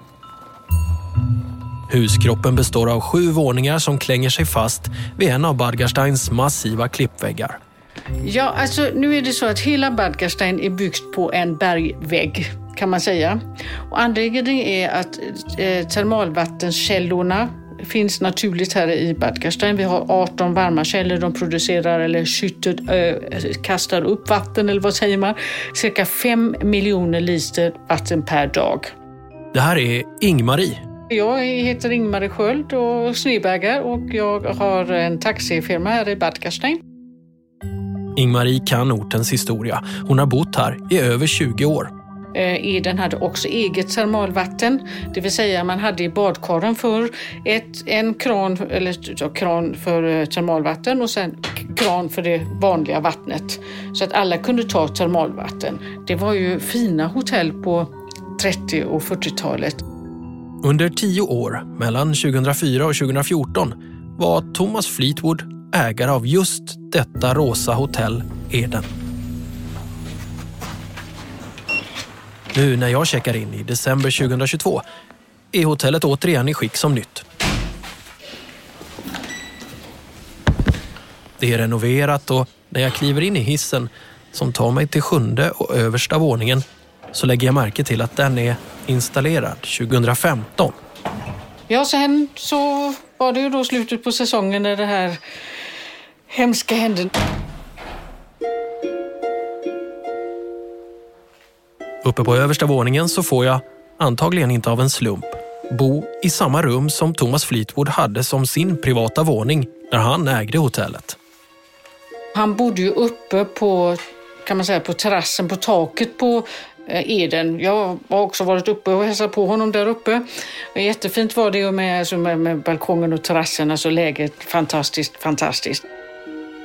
Huskroppen består av sju våningar som klänger sig fast vid en av Badgarsteins massiva klippväggar. Ja, alltså nu är det så att hela Badgerstein är byggt på en bergvägg kan man säga. Och anledningen är att eh, termalvattenkällorna finns naturligt här i Badgarstein. Vi har 18 varma källor. De producerar eller skytter, äh, kastar upp vatten, eller vad säger man? Cirka 5 miljoner liter vatten per dag. Det här är Ingmarie. Jag heter Ingmarie Sköld och Sneberger och jag har en taxifirma här i Badgarstein. Ingmarie kan ortens historia. Hon har bott här i över 20 år. Eh, Eden hade också eget termalvatten, det vill säga man hade i badkaren för ett, en kran, eller ja, kran för eh, termalvatten och sen kran för det vanliga vattnet. Så att alla kunde ta termalvatten. Det var ju fina hotell på 30 och 40-talet. Under tio år, mellan 2004 och 2014, var Thomas Fleetwood ägare av just detta rosa hotell Eden. Nu när jag checkar in i december 2022 är hotellet återigen i skick som nytt. Det är renoverat och när jag kliver in i hissen som tar mig till sjunde och översta våningen så lägger jag märke till att den är installerad 2015. Ja, sen så var det ju då slutet på säsongen när det här hemska hände. Uppe på översta våningen så får jag, antagligen inte av en slump, bo i samma rum som Thomas Fleetwood hade som sin privata våning när han ägde hotellet. Han bodde ju uppe på, kan man säga, på terrassen, på taket på Eden. Jag har också varit uppe och hälsat på honom där uppe. Jättefint var det med, alltså med, med balkongen och terrassen, alltså läget fantastiskt, fantastiskt.